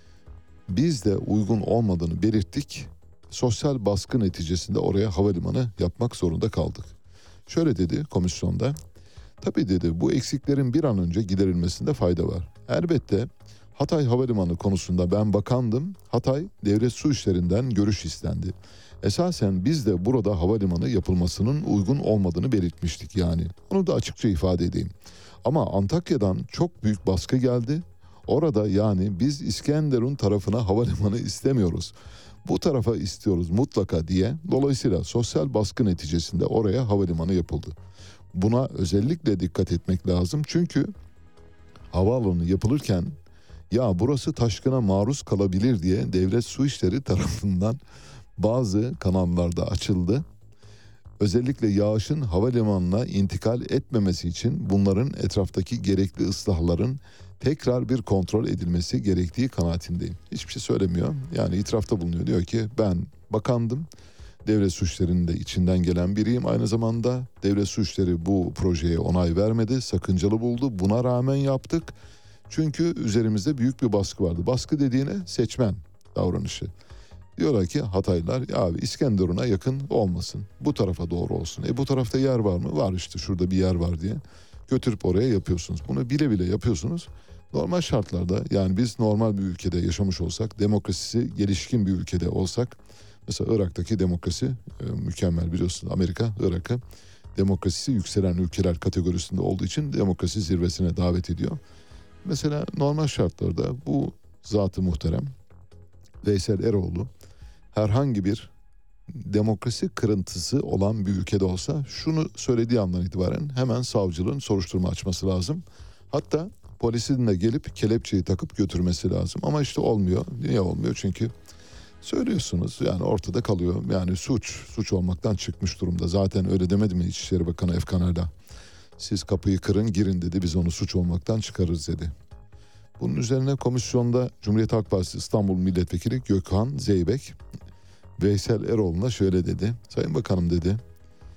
Biz de uygun olmadığını belirttik. Sosyal baskı neticesinde oraya havalimanı yapmak zorunda kaldık. Şöyle dedi komisyonda. Tabii dedi bu eksiklerin bir an önce giderilmesinde fayda var. Elbette Hatay Havalimanı konusunda ben bakandım. Hatay Devlet Su İşleri'nden görüş istendi. Esasen biz de burada havalimanı yapılmasının uygun olmadığını belirtmiştik yani. Onu da açıkça ifade edeyim. Ama Antakya'dan çok büyük baskı geldi. Orada yani biz İskenderun tarafına havalimanı istemiyoruz. Bu tarafa istiyoruz mutlaka diye. Dolayısıyla sosyal baskı neticesinde oraya havalimanı yapıldı. Buna özellikle dikkat etmek lazım çünkü havaalanı yapılırken ya burası taşkına maruz kalabilir diye devlet su işleri tarafından bazı kanallarda açıldı. Özellikle yağışın havalimanına intikal etmemesi için bunların etraftaki gerekli ıslahların tekrar bir kontrol edilmesi gerektiği kanaatindeyim. Hiçbir şey söylemiyor. Yani itirafta bulunuyor. Diyor ki ben bakandım. Devlet suçlarının da içinden gelen biriyim. Aynı zamanda devlet suçları bu projeye onay vermedi. Sakıncalı buldu. Buna rağmen yaptık. Çünkü üzerimizde büyük bir baskı vardı. Baskı dediğine seçmen davranışı. Diyorlar ki Hataylılar ya abi İskenderun'a yakın olmasın. Bu tarafa doğru olsun. E bu tarafta yer var mı? Var işte şurada bir yer var diye. Götürüp oraya yapıyorsunuz. Bunu bile bile yapıyorsunuz. Normal şartlarda yani biz normal bir ülkede yaşamış olsak, demokrasisi gelişkin bir ülkede olsak, mesela Irak'taki demokrasi e, mükemmel biliyorsunuz Amerika, Irak'ı demokrasisi yükselen ülkeler kategorisinde olduğu için demokrasi zirvesine davet ediyor. Mesela normal şartlarda bu zatı muhterem Veysel Eroğlu herhangi bir demokrasi kırıntısı olan bir ülkede olsa şunu söylediği andan itibaren hemen savcılığın soruşturma açması lazım. Hatta polisin de gelip kelepçeyi takıp götürmesi lazım. Ama işte olmuyor. Niye olmuyor? Çünkü söylüyorsunuz yani ortada kalıyor. Yani suç, suç olmaktan çıkmış durumda. Zaten öyle demedi mi İçişleri Bakanı Efkan Ala? Siz kapıyı kırın girin dedi biz onu suç olmaktan çıkarırız dedi. Bunun üzerine komisyonda Cumhuriyet Halk Partisi İstanbul Milletvekili Gökhan Zeybek Veysel Eroğlu'na şöyle dedi. Sayın Bakanım dedi.